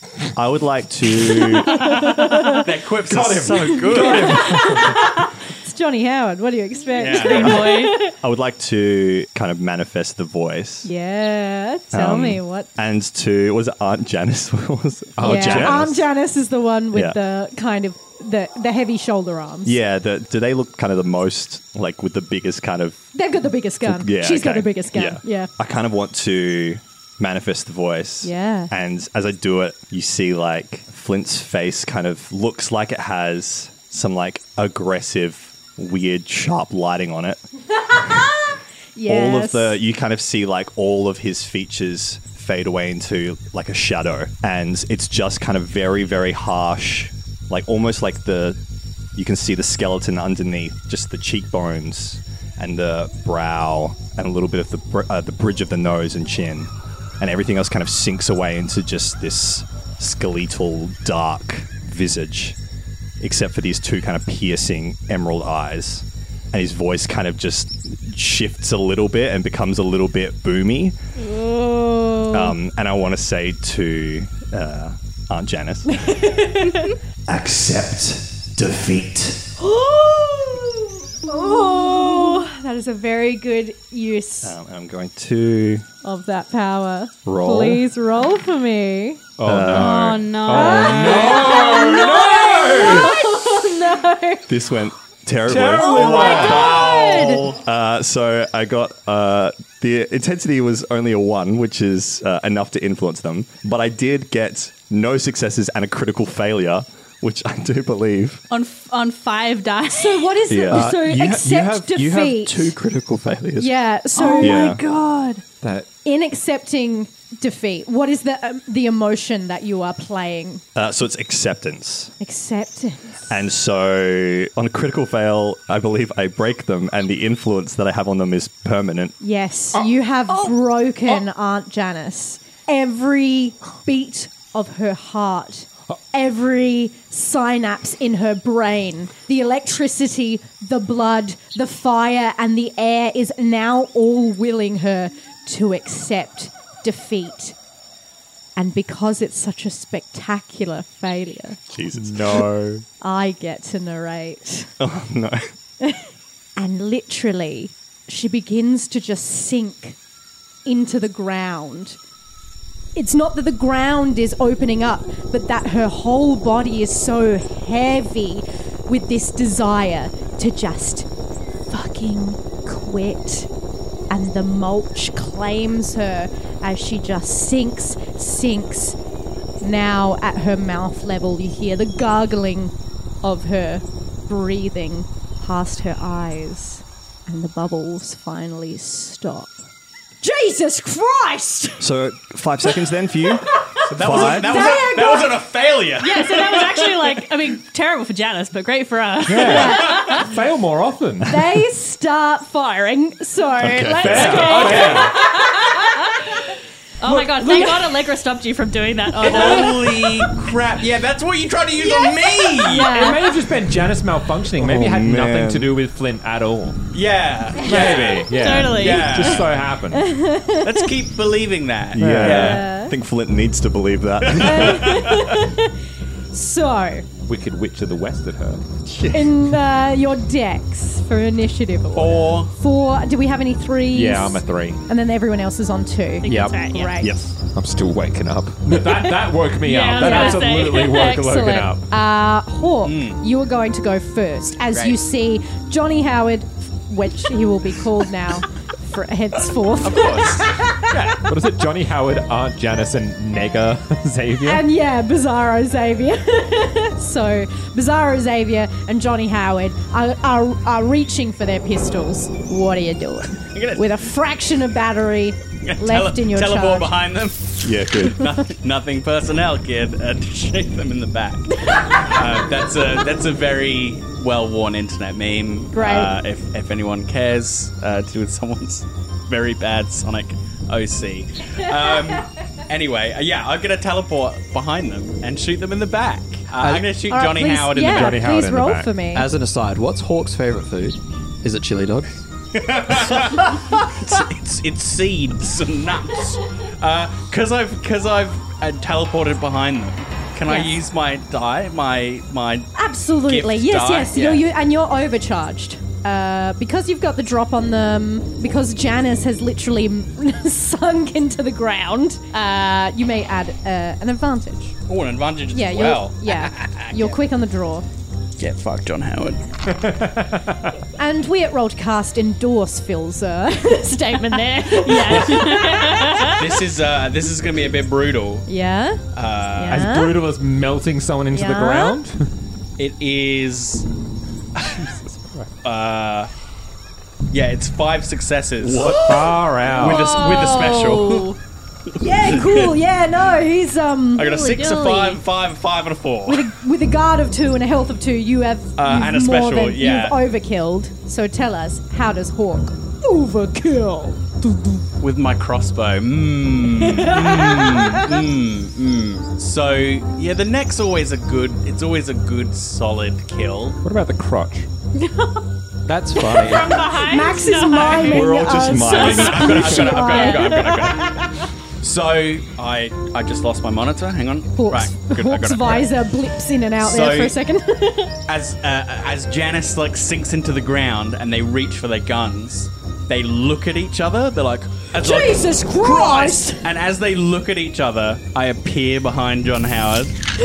I would like to. That quips are so good. It's Johnny Howard. What do you expect? Yeah. boy. I would like to kind of manifest the voice. Um, Yeah. Tell me what. And to was it Aunt Janice? What was it? Oh, yeah. Janice. Arm Janice is the one with Yeah. the kind of the, the heavy shoulder arms. Yeah, the, do they look kind of the most like with the biggest kind of They've got the biggest gun. yeah? She's got okay. the biggest gun. Yeah. I kind of want to manifest the voice. Yeah. and as I do it, you see like Flint's face kind of looks like it has some like aggressive, weird, sharp lighting on it. All of Yes. the you kind of see like all of his features fade away into like a shadow, and it's just kind of very, very harsh, like almost like the you can see the skeleton underneath, just the cheekbones and the brow, and a little bit of the br- uh, the bridge of the nose and chin, and everything else kind of sinks away into just this skeletal, dark visage, except for these two kind of piercing emerald eyes. And his voice kind of just shifts a little bit and becomes a little bit boomy. Oh. Um, and I want to say to uh, Aunt Janice accept defeat. oh, that is a very good use Um, and I'm going to. of that power. Roll. Please roll for me. Oh, no. uh, Oh no. This went terribly. Terribly Uh, so I got uh, the intensity was only a one, which is uh, enough to influence them. But I did get no successes and a critical failure, which I do believe. On f- on five dice. So what is it? Yeah. So Uh, you ha- accept you have, defeat. You have two critical failures. yeah. So Oh my Yeah. god. That In accepting defeat, what is the um, the emotion that you are playing? Uh, so it's acceptance, Acceptance. and so on a critical fail, I believe I break them, and the influence that I have on them is permanent. Yes, you have broken Aunt Janice. Every beat of her heart, every synapse in her brain, the electricity, the blood, the fire, and the air is now all willing her to accept defeat. And because it's such a spectacular failure, Jesus, no, I get to narrate Oh, no. and literally she begins to just sink into the ground. It's not that the ground is opening up, but that her whole body is so heavy with this desire to just fucking quit. And the mulch claims her as she just sinks, sinks. Now at her mouth level, you hear the gargling of her breathing past her eyes, and the bubbles finally stop. Jesus Christ! So five seconds then for you. That wasn't, that, was a, that wasn't a failure. Yeah, so that was actually like I mean, terrible for Janice, but great for us. fail more often. They start firing, so let's go. okay. Oh my god, thank god Allegra stopped you from doing that. Oh no. Holy crap. Yeah, that's what you tried to use on me. It may have just been Janice malfunctioning. Maybe it had man. nothing to do with Flint at all. Yeah. Maybe. Yeah. Totally. Yeah. Just so happened. Let's keep believing that. Yeah. I think Flint needs to believe that. So, Wicked Witch of the West at her. in uh, your decks for initiative order. Or Four. Do we have any threes? Yeah, I'm a three. And then everyone else is on two. I think that's Yep. right, yeah. Great. yes. I'm still waking up. that, that woke me Yeah, I up. That was gonna say. Hmm. absolutely woke Logan Excellent. up. Uh, Hawk, you are going to go first as Great. you see Johnny Howard, which he will be called now for henceforth. What is it? Johnny Howard, Aunt Janice, and Nega Xavier? And yeah, Bizarro Xavier. so Bizarro Xavier and Johnny Howard are, are, are reaching for their pistols. What are you doing? gonna- With a fraction of battery left tele- in your charge. teleport behind them. Yeah, good. Nothing personnel, kid, and shake them in the back. uh, that's a that's a very well worn internet meme. Great. Uh, if if anyone cares uh, to do with someone's very bad Sonic OC. Um, anyway, uh, yeah, I'm gonna teleport behind them and shoot them in the back. Uh, I'm gonna shoot All right, Johnny please- Howard in yeah, the back. Johnny Howard please in the roll back. for me. As an aside, what's Hawk's favourite food? Is it chili dog? It's, it's, it's seeds and nuts. Because Uh, I've because I've and teleported behind them. Can I Yes. use my die? My my. Absolutely. Gift yes, die, yes. yeah. You're, you and you're overcharged. Uh, because you've got the drop on them, because Janice has literally sunk into the ground, uh, you may add uh, an advantage. Oh, an advantage as Yeah, you're, well. yeah, you're quick on the draw. Get fucked, John Howard. And we at Rolled Cast endorse Phil's uh, statement there. this is uh, this is gonna be a bit brutal. Uh, yeah? As yeah. brutal as melting someone into the Yeah. ground. It is. uh, yeah, it's five successes Far out. with a s- with a special. Oh. yeah, cool. Yeah, no, he's um I got a Holy six, a dooly. five, five, a five, and a four. with a guard of two and a health of two. You have Uh, you've and a more special, than- yeah. You've overkilled. So tell us, how does Hawk overkill? with my crossbow. Mmm. Mmm. Mmm. Mm. So yeah, the neck's always a good. It's always a good solid kill. What about the crotch? That's funny. Max is miming. We're all just us. miming. I've got it, I've got it, I've got it, I've got it, I've got it, I've got it, I've got it. So I I just lost my monitor. Hang on. Hawk's, Right. Good. I Hawk's got it. I got it. visor blips in and out there So- for a second. As uh, as Janice like sinks into the ground and they reach for their guns, they look at each other. They're like, as like- Jesus Christ! And as they look at each other, I appear behind John Howard,